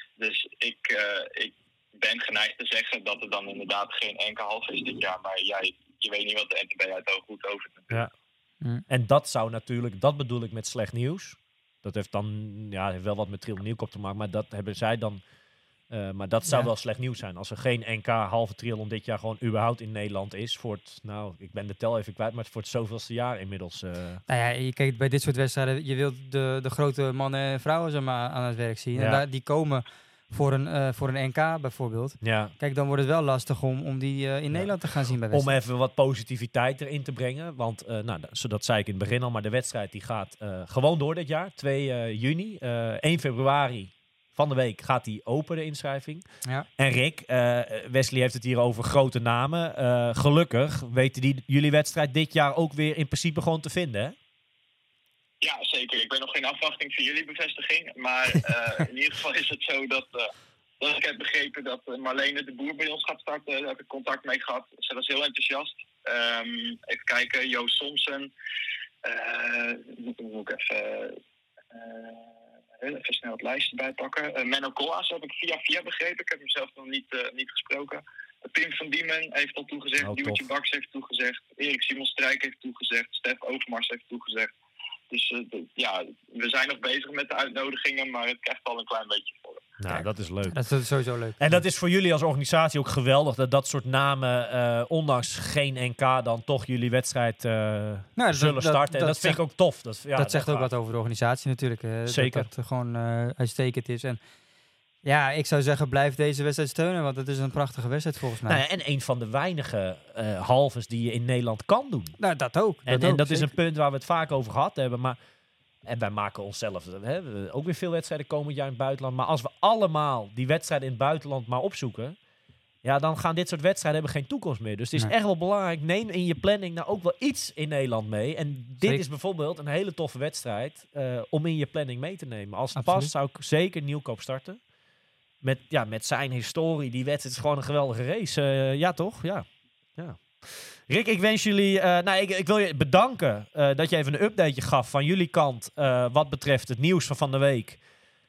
Dus ik, ik ben geneigd te zeggen dat er dan inderdaad geen enkel half is dit jaar. Maar jij, je weet niet wat de NTB uit de goed over Ja. En dat zou natuurlijk, dat bedoel ik met slecht nieuws. Dat heeft dan, ja, heeft wel wat met Triathlon Nieuwkoop te maken, maar dat hebben zij dan. eh, maar dat zou Ja. wel slecht nieuws zijn. Als er geen NK halve triathlon dit jaar gewoon überhaupt in Nederland is. Voor het, nou, ik ben de tel even kwijt, maar het voor het zoveelste jaar inmiddels. eh, Nou ja, je kijkt bij dit soort wedstrijden, je wilt de, de grote mannen en vrouwen zeg maar, aan het werk zien. Ja. En daar, die komen voor een, eh, voor een NK bijvoorbeeld. ja, Kijk, dan wordt het wel lastig om, om die eh, in Nederland te gaan zien bij om even wat positiviteit erin te brengen. Want, eh, nou, dat- zei ik in het begin al, maar de wedstrijd die gaat gewoon door dit jaar. 2 eh, juni, eh 1 februari van de week gaat die open, de inschrijving. Ja. En Rick, Wesley heeft het hier over grote namen. Gelukkig weten die jullie wedstrijd dit jaar ook weer in principe gewoon te vinden, hè? Ja, zeker. Ik ben nog in afwachting van jullie bevestiging. Maar eh, in ieder geval is het zo dat, eh, dat ik heb begrepen dat eh, Marlene de Boer bij ons gaat starten. Daar heb ik contact mee gehad. Ze was heel enthousiast. Ehm, even kijken, Joost Somsen. eh moet, ik even, eh, even snel het lijstje bijpakken. Menno Koas heb ik via via begrepen. Ik heb hem zelf nog niet, niet gesproken. Pim van Diemen heeft al toegezegd. Oh, Duwertje tof. Baks heeft toegezegd. Erik Simon Strijk heeft toegezegd. Stef Overmars heeft toegezegd. Dus eh, ja, we zijn nog bezig met de uitnodigingen, maar het krijgt al een klein beetje voor. Nou, Kijk. dat is leuk. Dat is sowieso leuk. En dat is voor jullie als organisatie ook geweldig dat dat soort namen, eh, ondanks geen NK, dan toch jullie wedstrijd eh, Nou, dat- zullen dat- starten. en dat dat vind ik ook tof. Dat, ja, dat zegt ook gaat. wat over de organisatie natuurlijk. eh, dat- Zeker. Dat het gewoon eh, uitstekend is. En ja, ik zou zeggen, blijf deze wedstrijd steunen, want het is een prachtige wedstrijd volgens mij. Nou ja, en een van de weinige eh halves die je in Nederland kan doen. Nou, dat ook. En, dat en ook, dat is een punt waar we het vaak over gehad hebben. Maar, en wij maken onszelf hè, we- ook weer veel wedstrijden komend jaar in het buitenland. Maar als we allemaal die wedstrijden in het buitenland maar opzoeken. Ja, dan gaan dit soort wedstrijden hebben geen toekomst meer. Dus het is Nee. echt wel belangrijk. Neem in je planning nou ook wel iets in Nederland mee. En dit Zeker. is bijvoorbeeld een hele toffe wedstrijd eh, om in je planning mee te nemen. Als het Absoluut. past, zou ik zeker nieuwkoop starten. Met, ja, met zijn historie. Die wedstrijd is gewoon een geweldige race. Eh, ja, toch? Ja. ja. Rick, ik wens jullie. eh, nou, ik, ik wil je bedanken eh, dat je even een updateje gaf van jullie kant. wat betreft het nieuws van van de week.